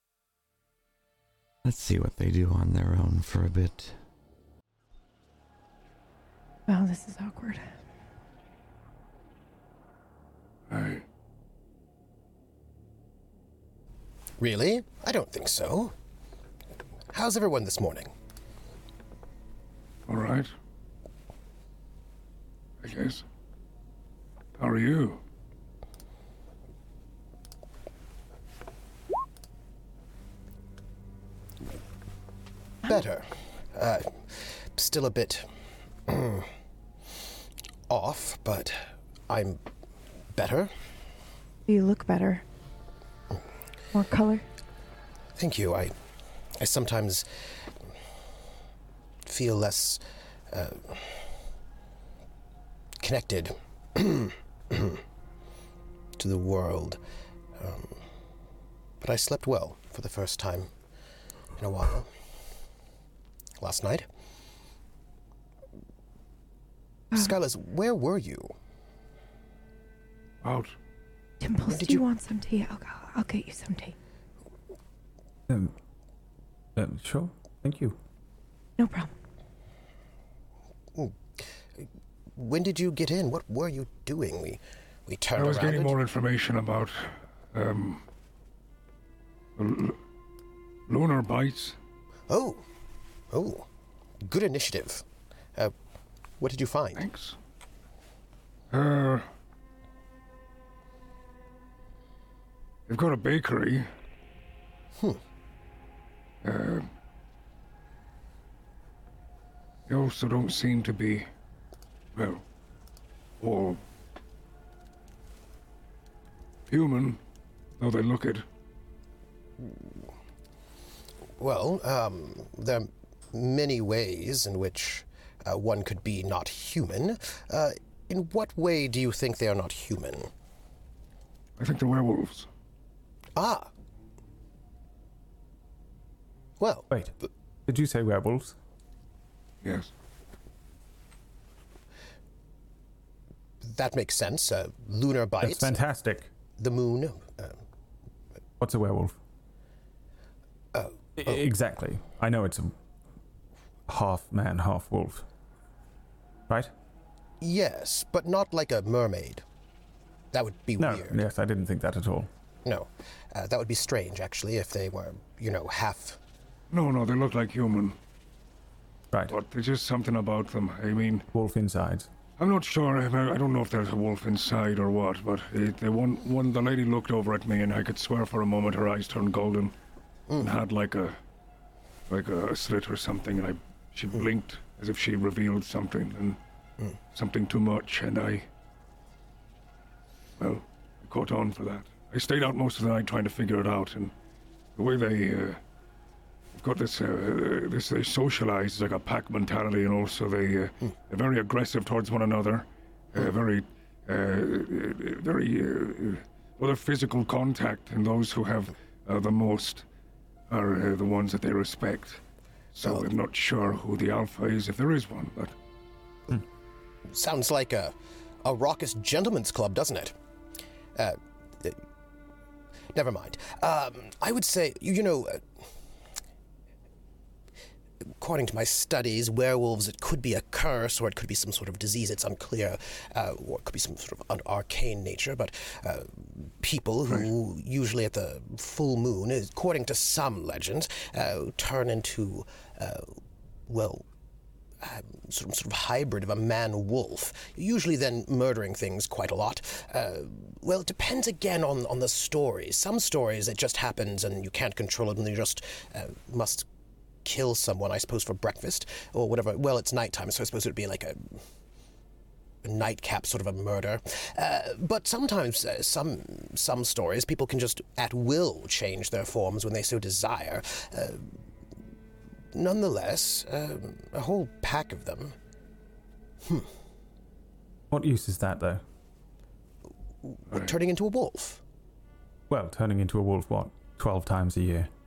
Let's see what they do on their own for a bit. Wow, this is awkward. Hey, Really? I don't think so. How's everyone this morning? all right. I guess. How are you? Better. Uh, still a bit off, but I'm better. You look better. More color. Thank you. I, I sometimes feel less uh, connected to the world. Um, but I slept well for the first time in a while. Last night. Ah. Skylas, where were you? Out. Dimples, do Did you, you- want some tea? I'll, go, I'll get you some tea. Um, uh, sure. Thank you. No problem. When did you get in? What were you doing? We, we turned I was around. getting and- more information about um, l- lunar bites. Oh, oh, good initiative. Uh, what did you find? Thanks. Uh, they've got a bakery. Hmm. Uh, they also don't seem to be, well, all human, though they look it. Well, um, there are many ways in which uh, one could be not human. Uh, in what way do you think they are not human? I think the werewolves. Ah. Well, Wait. Did you say werewolves? Yes. that makes sense. Uh, lunar That's bites, fantastic. the moon. Uh, What's a werewolf? Uh, oh. E- Exactly. I know it's a half man, half wolf. Right? yes, but not like a mermaid. That would be No. weird. Yes, I didn't think that at all. No, uh, that would be strange, actually, if they were, you know, half. No, no, they look like human, Right. but there's just something about them. I mean, Wolf insides. I'm not sure. I I don't know if there's a wolf inside or what, but it, the one, one, the lady looked over at me, and I could swear for a moment her eyes turned golden, and had like a, like a slit or something, and I, she blinked as if she revealed something and something too much, and I, well, I caught on for that. I stayed out most of the night trying to figure it out, and the way they. Uh, They've got this, uh, this they socialize like a pack mentality, and also they uh, are very aggressive towards one another, uh, very, uh, uh, very, uh, well, their physical contact, and those who have uh, the most are uh, the ones that they respect. So Oh. I'm not sure who the alpha is, if there is one, but Sounds like a, a raucous gentleman's club, doesn't it? Uh, th- never mind. Um, I would say, you, you know, uh, according to my studies, werewolves, it could be a curse or it could be some sort of disease. It's unclear. Uh, or it could be some sort of an arcane nature. But uh, people who, usually at the full moon, according to some legends, uh, turn into, uh, well, sort of, sort of hybrid of a man wolf, usually then murdering things quite a lot. Uh, well, it depends again on, on the stories. Some stories it just happens and you can't control it and you just uh, must kill someone, I suppose, for breakfast or whatever. Well, it's nighttime, so I suppose it would be like a. a Nightcap, sort of a murder, uh, but sometimes uh, some some stories people can just at will change their forms when they so desire. Uh, nonetheless, um, a whole pack of them. What use is that, though? Right. turning into a wolf. Well, turning into a wolf, what? 12 times a year.